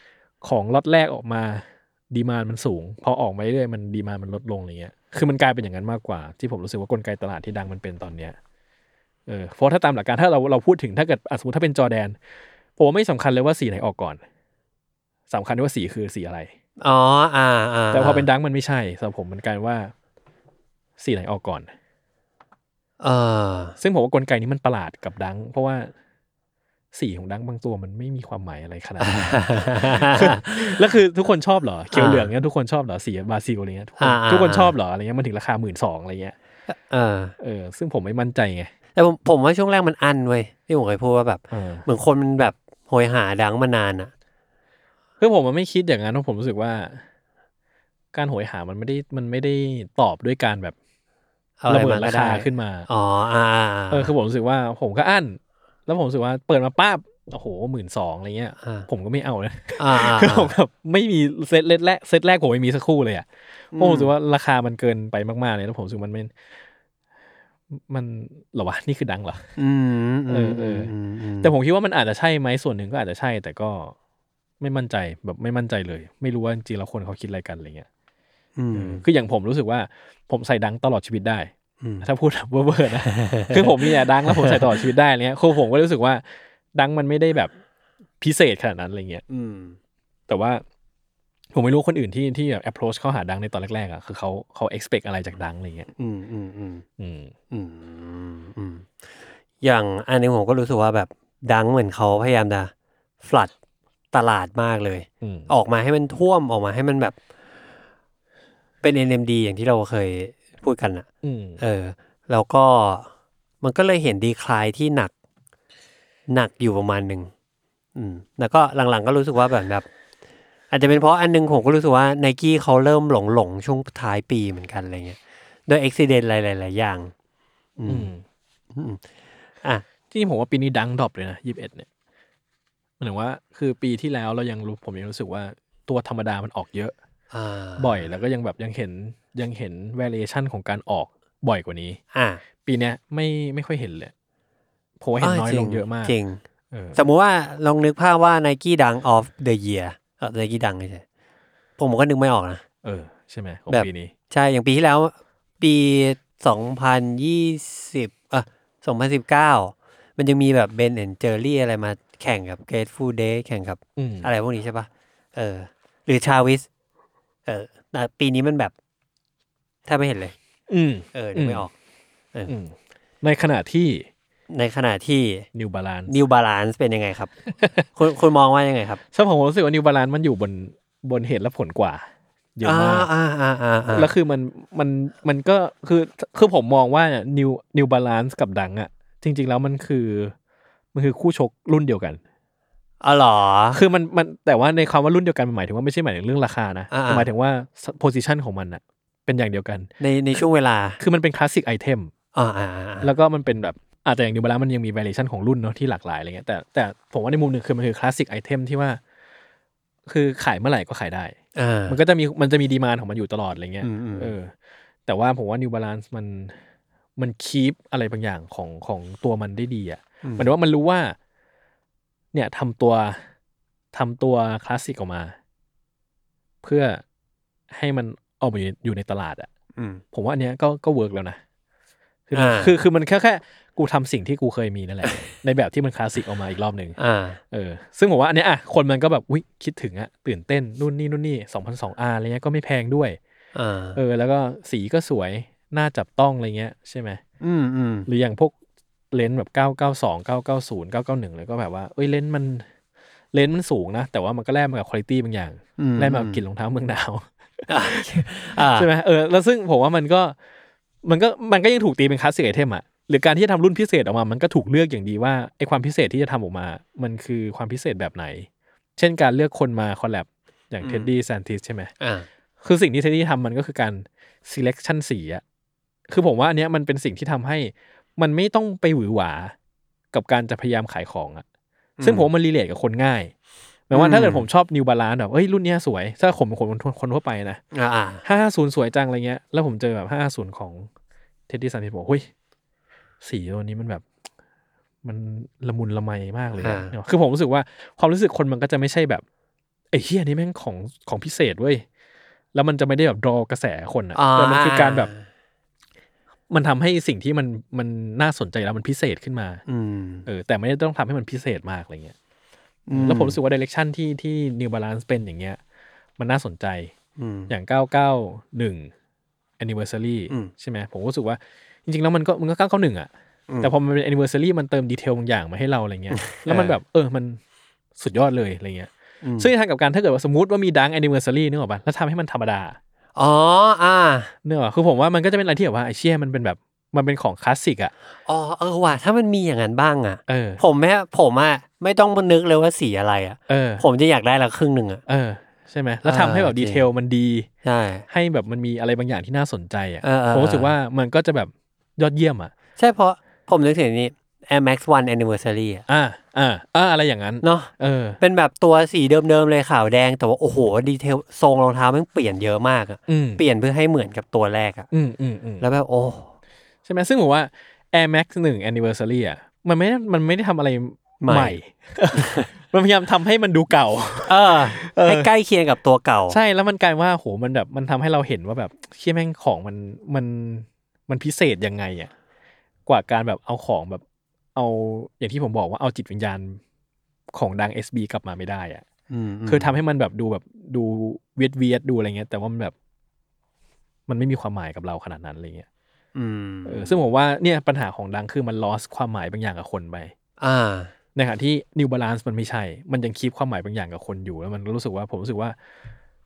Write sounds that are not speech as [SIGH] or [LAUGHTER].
ของล็อตแรกออกมาดีมานมันสูง พอออกมาเรื่อยๆมันดีมานมันลดลงอะไรเงี้ยคือมันกลายเป็นอย่างนั้นมากกว่า ที่ผมรู้สึกว่ากลไกตลาดที่ดังมันเป็นตอนเนี้ยเออเพราะถ้าตามหลักการถ้าเราเราพูดถึงถ้าเกิดอ่ะสมมติถ้าเป็นจอร์แดนผมว่าไม่สำคัญเลยว่าสีไหนออกก่อนสำคัญที่ว่าสีคือสีอะไร อ๋อ อ่าอ่า แต่พอเป็นดังมันไม่ใช่สำหรับผมมันกลายว่าสีไหนออกก่อน เออ ซึ่งผมว่ากลไกนี้มันประหลาดกับดัง เพราะว่าสีของดังบางตัวมันไม่มีความหมายอะไรขนาดนั้น [LAUGHS] แล้วคือทุกคนชอบเหรอเขียวเหลืองเนี้ยทุกคนชอบเหรอสีบราซิลอะไรเงี้ยทุกคน อ่าอ่า ทุกคนชอบเหรออะไรเงี้ยมันถึงราคาหมื่นสองอะไรเงี้ย เออ เออซึ่งผมไม่มั่นใจไง แต่ผมผมว่าช่วงแรกมันอันเว้ยที่ผมเคยพูดว่าแบบ เออ เหมือนคนมันแบบโหยหาดังมานานอ่ะ คือผมมันไม่คิดอย่างนั้นเพราะผมรู้สึกว่า การโหยหามันไม่ได้มันไม่ได้ตอบด้วยการแบบ เอาอะไร ระเบิด มาก็ รา ได้ คาขึ้นมา อ๋อ อ่าาา เออคือผมรู้สึกว่าผมก็อั้น แล้วผมรู้สึกว่าเปิดมาป้าบโอ้โหหมื่นสองอะไรเงี้ย อ่า ผมก็ไม่เอานะ อ่าอ่า คือผมแบบไม่มีเซตแรกเซตแรกผมไม่มีสักคู่เลยอ่ะเพราะผมรู้สึกว่าราคามันเกินไปมากๆเลยแล้วผมรู้สึกมันเป็นมันเหรอวะนี่คือดังเหรอ อืม เออเออ มอืม แต่ผมคิดว่ามันอาจจะใช่ไหมส่วนหนึ่งก็อาจจะใช่ แต่ก็ไม่มั่นใจแบบไม่มั่นใจเลย ไม่รู้ว่าจริงๆแล้วคนเขาคิดอะไรกันอะไรเงี้ย อืม คืออย่างผมรู้สึกว่าผมใส่ดังตลอดชีวิตได้ อืม ถ้าพูดแบบเวอร์ๆนะ คือผมมีแต่ดังแล้วผมใส่ตลอดชีวิตได้อะไรเนี้ยคือผมก็รู้สึกว่า ดังมันไม่ได้แบบพิเศษขนาดนั้นอะไรเงี้ย อืม แต่ว่าผมไม่รู้คนอื่นที่ที่แบบ approach เข้าหาดังในตอนแรกๆอ่ะคือเขาเขา expect อะไรจากดังอะไรเงี้ย อืมอืมอืม อืม อืมอืมอย่างอันนี้ผมก็รู้สึกว่าแบบดังเหมือนเขาพยายามจะฟลัดตลาดมากเลย อืม ออกมาให้มันท่วมออกมาให้มันแบบ เป็น NMD อย่างที่เราเคยพูดกันอะ อืม เออ แล้วก็มันก็เลยเห็นดีคลายที่หนัก หนักอยู่ประมาณหนึ่งอืม แล้วก็หลังๆก็รู้สึกว่าแบบแบบ อาจจะเป็นเพราะอันหนึงผมก็รู้สึกว่าไนกี้เขาเริ่มหลงหลงๆช่วงท้ายปีเหมือนกันอะไรเงี้ยโดยอุบิเหตุหลายๆอย่าง อื อื ม ม อ่ะ จริงๆผมว่าปีนี้ดังดรอปเลยนะยี่สิบเอ็ดเนี่ยหมายถึงว่า คือปีที่แล้วเรายังรู้ผมยังรู้สึกว่าตัวธรรมดามันออกเยอะ อ่า บ่อยแล้วก็ยังแบบยังเห็นยังเห็น variation ของการออกบ่อยกว่านี้ อ่ะ ปีเนี้ยไม่ไม่ค่อยเห็นเลยโผล่ให้เห็นน้อยลงเยอะมาก จริง เออ สมมุติว่าลองนึกภาพว่า Nike ดัง of the year เออ Nike ดังใช่ผมก็นึกไม่ออกนะ เออใช่ไหมของ แบบ ปีนี้ ใช่ อย่างปีที่แล้ว ปี 2020เออ2019 มันยังมีแบบเบนแอนเจอรี่อะไรมาแข่งกับ Grateful Day แข่งกับ อืม อะไรพวกนี้ใช่ปะเออ หรือชาวิสเออแต่ปีนี้มันแบบแทบไม่เห็นเลย อืม เออนึกไม่ออก อืมในขณะที่ ในขณะที่ นิวบาลานซ์ New Balance เป็นยังไงครับ คุณคุณมองว่ายังไงครับ ถ้าผมรู้สึกว่านิวบาลานซ์มันอยู่บนบนเหตุและผลกว่า เยอะมาก อ่าอ่าอ่าอ่า แล้วคือมันมันมันก็คือคือผมมองว่านิวนิวบาลานซ์กับดังอะ่ะ จริง ๆ แล้วมันคือ มันคือคู่ชกรุ่นเดียวกัน อ๋อเหรอ คือมันมันแต่ว่าในความว่ารุ่นเดียวกันมันหมายถึงว่าไม่ใช่หมายถึงเรื่องราคานะ อ่าๆ หมายถึงว่าโพสิชันของมันอะเป็นอย่างเดียวกัน ในในช่วงเวลา คือมันเป็นคลาสสิกไอเทม อ่าอ่าอ่า แล้วก็มันเป็นแบบอาจจะอย่างนิวบาลานซ์มันยังมี variation ของรุ่นเนาะที่หลากหลายอะไรเงี้ยแต่แต่ผมว่าในมุมหนึ่งคือมันคือคลาสสิกไอเทมที่ว่า คือขายเมื่อไหร่ก็ขายได้ อ่า มันก็จะมีมันจะมีดีมานของมันอยู่ตลอดอะไรเงี้ย อืมอืม เออ แต่ว่าผมว่า New Balance มันมันคีปอะไรบางอย่างของของตัวมันได้ดีอะ่ะหมันว่ามันรู้ว่า เนี่ยทำตัวทำตัวคลาสสิกออกมา เพื่อให้มันออกมาอยู่อยู่ในตลาดอะ่ะ อืม ผมว่าอันเนี้ยก็ก็เวิร์กแล้วนะ คือ อ่า คือคือมันแค่แค่กูทำสิ่งที่กูเคยมีนั่นแหละ ในแบบที่มันคลาสสิกออกมาอีกรอบหนึ่ง อ่า เออซึ่งผมว่าอันเนี้ยอ่ะคนมันก็แบบอุ้ยคิดถึงอะตื่นเต้นนู่นนี่นู่นนี่สองพันสองอาร์อะไรเงี้ยก็ไม่แพงด้วย อ่า เออ แล้วก็สีก็สวย น่าจับต้องอะไรเงี้ยใช่ไหม อืมอืม หรืออย่างพวกเลนส์แบบเก้าเก้าสองเก้าเก้าศูนย์เก้าเก้าหนึ่งเลยก็แบบว่าเอ้ยเลนส์มันเลนส์มันสูงนะ แต่ว่ามันก็แลกมากับคุณภาพบางอย่าง อื แลกมากับกลิ่นรองเท้าเมืองหนาว อ่าอ่า ใช่ไหมเออแล้วซึ่งผมว่ามันก็มันก็มันก็ยังถูกตีเป็นคลาสสิกไอเทมอะหรือการที่จะทำรุ่นพิเศษออกมา มันก็ถูกเลือกอย่างดีว่าไอความพิเศษที่จะทำออกมา มันคือความพิเศษแบบไหน เช่นการเลือกคนมาคอลแลบอย่างเท็ดดี้แซนติสใช่ไหม อ่า คือสิ่งที่เท็ดดี้ทำมันก็คือการ selection สีอะคือผมว่าอันเนี้ยมันเป็นสิ่งที่ทำให้มันไม่ต้องไปหวือหวากับการจะพยายามขายของอะซึ่งผมว่ามันรีเลทกับคนง่ายหมายว่าถ้าเกิดผมชอบนิวบาลานแบบเอ้ยรุ่นเนี้ยสวยถ้าผมเป็นคนคนทั่วไปนะ อ่าอ่า ห้าศูนย์สวยจังอะไรเงี้ย แล้วผมเจอแบบห้าศูนย์ของเท็ดดี้ซันติบอกเฮ้ย สีตัวนี้มันแบบ มันละมุนละไมมากเลยอะเนอะคือผมรู้สึกว่าความรู้สึกคนมันก็จะไม่ใช่แบบไอ้เฮียนี่แม่งของของพิเศษเว้ย แล้วมันจะไม่ได้แบบดรอกระแสคนอะ อ่า แต่มันคือการแบบ มันทำให้สิ่งที่มันมันน่าสนใจแล้วมันพิเศษขึ้นมา อืม เออ แต่ไม่ได้ต้องทำให้มันพิเศษมากอะไรเงี้ย แล้วผมรู้สึกว่าดิเรกชันที่ที่ New Balance เป็นอย่างเงี้ย มันน่าสนใจ อืม อย่าง 991 anniversary อืม ใช่ไหมผมก็รู้สึกว่า จริง ๆ แล้วมันก็มันก็ 991 อ่ะ แต่พอมันเป็น anniversary มันเติมดีเทลบางอย่างมาให้เราอะไรเงี้ย [LAUGHS] แล้วมันแบบเออมันสุดยอดเลยอะไรเงี้ย ซึ่งในทางกลับการถ้าเกิดว่าสมมติว่ามีดัง anniversary นึกออกปะแล้วทำให้มันธรรมดา อ๋ออ่า เนกอะคือผมว่ามันก็จะเป็นอะไรที่แบบว่าไอเชี่ยมันเป็นแบบมันเป็นของคลาสสิกอ่ะ อ๋อเออว่ะถ้ามันมีอย่างนั้นบ้างอ่ะ เออ ผมแม่ผมอ่ะไม่ต้องมานึกเลยว่าสีอะไรอ่ะ เออ ผมจะอยากได้ละครึ่งหนึ่งอ่ะ เออใช่ไหมแล้วทำให้แบบ เออจริงดีเทลมันดี ใช่ ให้แบบมันมีอะไรบางอย่างที่น่าสนใจอ่ะ เออเออ ผมรู้สึกว่ามันก็จะแบบยอดเยี่ยมอ่ะ ใช่เพราะผมนึกถึงนี้ Air Max 1 Anniversary อ่ะ อ่าอ่าอ่าอะไรอย่างนั้น เนาะ เออ เป็นแบบตัวสีเดิมๆเลยขาวแดง แต่ว่า โอ้โห ดีเทลทรงรองเท้าแมันเปลี่ยนเยอะมากอะ อืม เปลี่ยนเพื่อให้เหมือนกับตัวแรกอะ อืมอืมอืม แล้วแบบโอ้ ใช่ไหมซึ่งผมว่า Air Max 1 Anniversary อ่ะมันไม่ได้มันไม่ได้ทำอะไร ใหม่ ใหม่ [LAUGHS] มันพยายามทำให้มันดูเก่า เออ ให้ใกล้เคียงกับตัวเก่า ใช่แล้วมันกลายว่าโหมันแบบมันทำให้เราเห็นว่าแบบเชี่ยแม่งของมันมันมันพิเศษยังไงอ่ะกว่าการแบบเอาของแบบเอาอย่างที่ผมบอกว่าเอาจิตวิญญาณของดัง SB กลับมาไม่ได้อ่ะ มม คือทำให้มันแบบดูแบบดูเวียดเวียดๆดูอะไรเงี้ยแต่ว่ามันแบบ มันไม่มีความหมายกับเราขนาดนั้นอะไรเงี้ย อืม เออซึ่งผมว่าเนี่ยปัญหาของดังคือมัน lost ความหมายบางอย่างกับคนไป อ่า ในขณะที่ New Balance มันไม่ใช่ มันยังคีบความหมายบางอย่างกับคนอยู่ แล้วมันรู้สึกว่าผมรู้สึกว่า